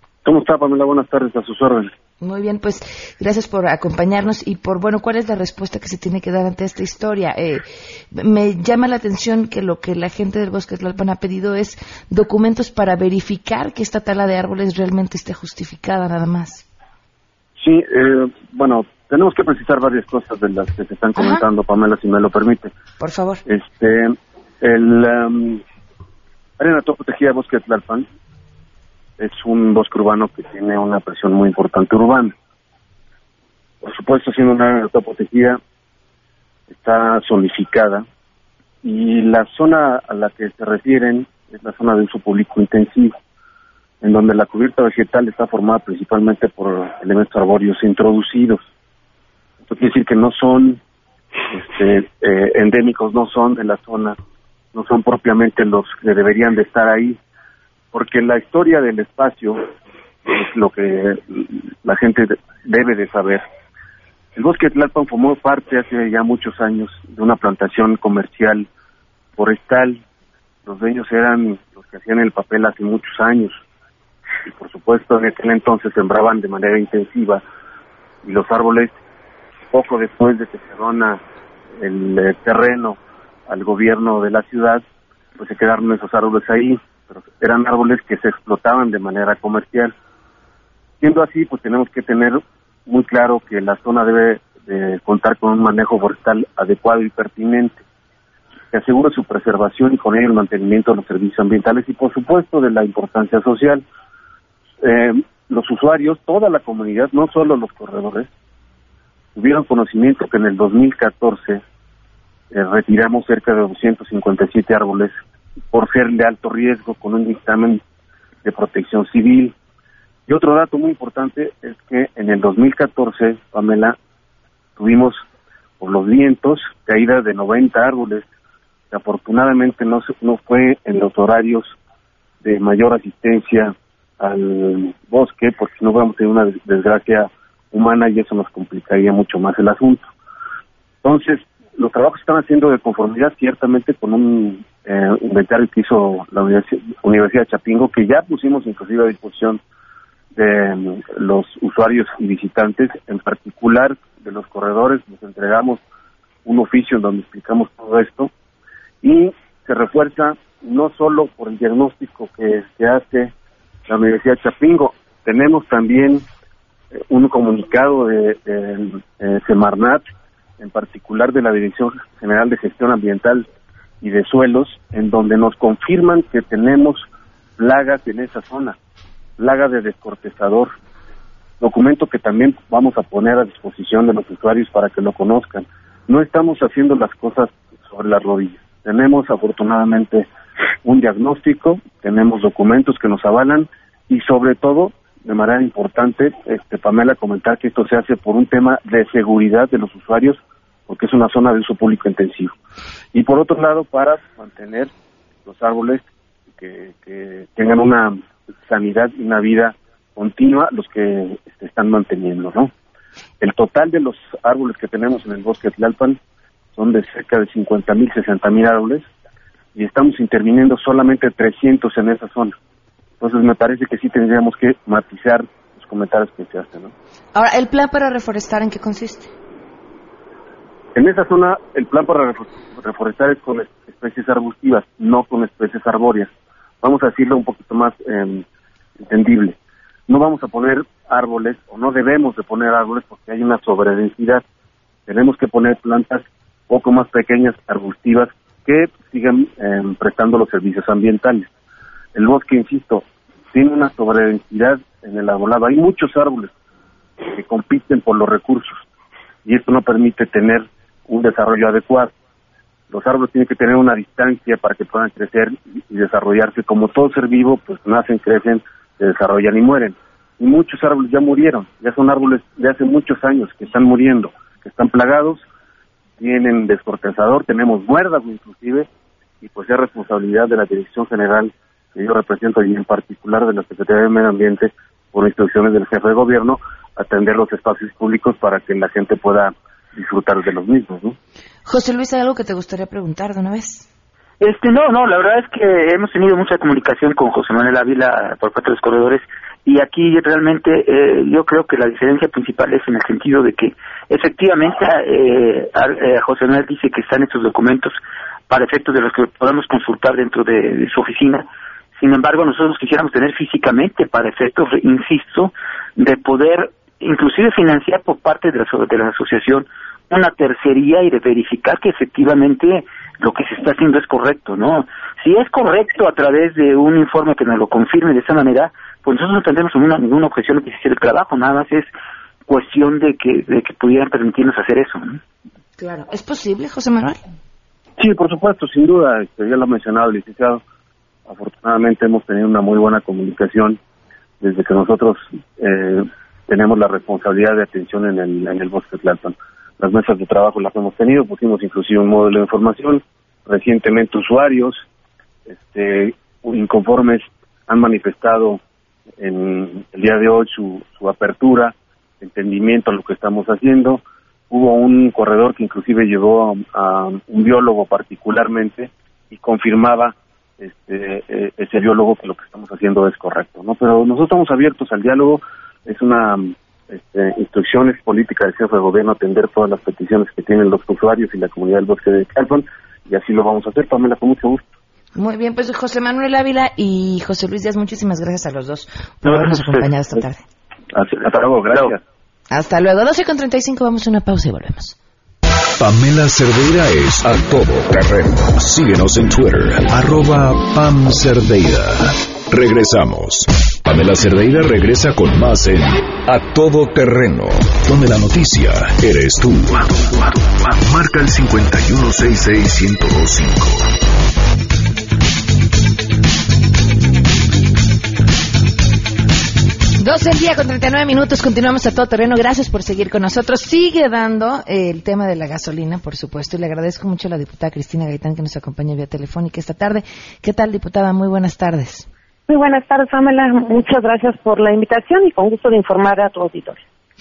¿Cómo está, Pamela? Buenas tardes, a sus órdenes. Muy bien, pues gracias por acompañarnos y por, bueno, ¿cuál es la respuesta que se tiene que dar ante esta historia? Eh, me llama la atención que lo que la gente del Bosque Tlalpan ha pedido es documentos para verificar que esta tala de árboles realmente esté justificada, nada más. Sí, eh, bueno, tenemos que precisar varias cosas de las que se están comentando, Pamela, si me lo permite. Por favor. Este, el um, área protegida Bosque de Tlalpan es un bosque urbano que tiene una presión muy importante urbana. Por supuesto, siendo una área protegida, está zonificada y la zona a la que se refieren es la zona de uso público intensivo, en donde la cubierta vegetal está formada principalmente por elementos arbóreos introducidos. Esto quiere decir que no son este, eh, endémicos, no son de la zona, no son propiamente los que deberían de estar ahí porque la historia del espacio es lo que la gente debe de saber. El bosque de formó parte hace ya muchos años de una plantación comercial forestal. Los dueños eran los que hacían el papel hace muchos años. y por supuesto en aquel entonces sembraban de manera intensiva y los árboles poco después de que se dona el eh, terreno al gobierno de la ciudad, pues se quedaron esos árboles ahí, pero eran árboles que se explotaban de manera comercial. Siendo así, pues tenemos que tener muy claro que la zona debe de contar con un manejo forestal adecuado y pertinente, que asegure su preservación y con ello el mantenimiento de los servicios ambientales y, por supuesto, de la importancia social. Eh, los usuarios, toda la comunidad, no solo los corredores, tuvieron conocimiento que en el 2014 eh, retiramos cerca de 257 árboles por ser de alto riesgo con un dictamen de protección civil. Y otro dato muy importante es que en el 2014, Pamela, tuvimos por los vientos caída de 90 árboles, que afortunadamente no, no fue en los horarios de mayor asistencia al bosque, porque no vamos a tener una desgracia humana y eso nos complicaría mucho más el asunto. Entonces, los trabajos están haciendo de conformidad ciertamente con un eh, inventario que hizo la Universidad, de Chapingo, que ya pusimos inclusive a disposición de mm, los usuarios y visitantes, en particular de los corredores, nos entregamos un oficio en donde explicamos todo esto y se refuerza no solo por el diagnóstico que se hace la Universidad de Chapingo, tenemos también eh, un comunicado de, de, Semarnat, en particular de la Dirección General de Gestión Ambiental y de Suelos, en donde nos confirman que tenemos plagas en esa zona, plaga de descortezador, documento que también vamos a poner a disposición de los usuarios para que lo conozcan. No estamos haciendo las cosas sobre las rodillas. Tenemos afortunadamente un diagnóstico, tenemos documentos que nos avalan y sobre todo, de manera importante, este, Pamela, comentar que esto se hace por un tema de seguridad de los usuarios, porque es una zona de uso público intensivo. Y por otro lado, para mantener los árboles que, tengan una sanidad y una vida continua los que se están manteniendo, ¿no? El total de los árboles que tenemos en el bosque de Tlalpan son de cerca de 50 mil, 60 mil árboles y estamos interviniendo solamente 300 en esa zona. Entonces me parece que sí tendríamos que matizar los comentarios que se hacen, ¿no? Ahora, ¿el plan para reforestar en qué consiste? En esa zona, el plan para reforestar es con especies arbustivas, no con especies arbóreas. Vamos a decirlo un poquito más eh, entendible no vamos a poner árboles o no debemos de poner árboles porque hay una sobredensidad. Tenemos que poner plantas poco más pequeñas, arbustivas, que sigan em, prestando los servicios ambientales. El bosque, insisto, tiene una sobredensidad en el arbolado. Hay muchos árboles que compiten por los recursos y esto no permite tener un desarrollo adecuado. Los árboles tienen que tener una distancia para que puedan crecer y desarrollarse. Como todo ser vivo, pues nacen, crecen, se desarrollan y mueren. Y muchos árboles ya murieron, ya son árboles de hace muchos años que están muriendo, que están plagados, tienen descortezador, tenemos muérdago inclusive, y pues es responsabilidad de la Dirección General que yo represento y en particular de la Secretaría de Medio Ambiente por instrucciones del jefe de gobierno atender los espacios públicos para que la gente pueda disfrutar de los mismos. ¿no? José Luis, ¿hay algo que te gustaría preguntar de una vez? Este, no, no, la verdad es que hemos tenido mucha comunicación con José Manuel Ávila por parte de los corredores y aquí realmente eh, yo creo que la diferencia principal es en el sentido de que efectivamente eh, eh, José Manuel dice que están estos documentos para efectos de los que podamos consultar dentro de, su oficina. Sin embargo, nosotros quisiéramos tener físicamente para efectos, insisto, de poder inclusive financiar por parte de la, de la asociación una tercería y de verificar que efectivamente lo que se está haciendo es correcto, ¿no? Si es correcto a través de un informe que nos lo confirme de esa manera, pues nosotros no tendremos ninguna, ninguna objeción que se hiciera el trabajo, nada más es cuestión de que, de que pudieran permitirnos hacer eso, ¿no? Claro, ¿es posible, José Manuel? Sí, por supuesto, sin duda, este, ya lo ha mencionado el licenciado, afortunadamente hemos tenido una muy buena comunicación desde que nosotros eh, tenemos la responsabilidad de atención en el, en el bosque de las mesas de trabajo las hemos tenido, pusimos inclusive un módulo de información, recientemente usuarios, este, inconformes han manifestado en el día de hoy su, su apertura, entendimiento a lo que estamos haciendo. Hubo un corredor que inclusive llevó a, un biólogo particularmente y confirmaba este, eh, ese biólogo que lo que estamos haciendo es correcto, ¿no? Pero nosotros estamos abiertos al diálogo, es una este, instrucciones políticas del jefe de gobierno atender todas las peticiones que tienen los usuarios y la comunidad del bosque de Calpan, y así lo vamos a hacer, Pamela, con mucho gusto. Muy bien, pues José Manuel Ávila y José Luis Díaz, muchísimas gracias a los dos por habernos acompañado esta tarde. Hasta luego, gracias. Hasta luego, 12 con 35, vamos a una pausa y volvemos. Pamela Cerdeira es a todo terreno. Síguenos en Twitter, arroba Pam Cerdeira. Regresamos. Pamela Cerdeira regresa con más en A Todo Terreno, donde la noticia eres tú. Marca el 5166125. 12 el día con 39 minutos, continuamos a todo terreno. Gracias por seguir con nosotros. Sigue dando eh, el tema de la gasolina, por supuesto, y le agradezco mucho a la diputada Cristina Gaitán que nos acompaña vía telefónica esta tarde. ¿Qué tal, diputada? Muy buenas tardes. Muy buenas tardes, Pamela. Muchas gracias por la invitación y con gusto de informar a tu auditorio.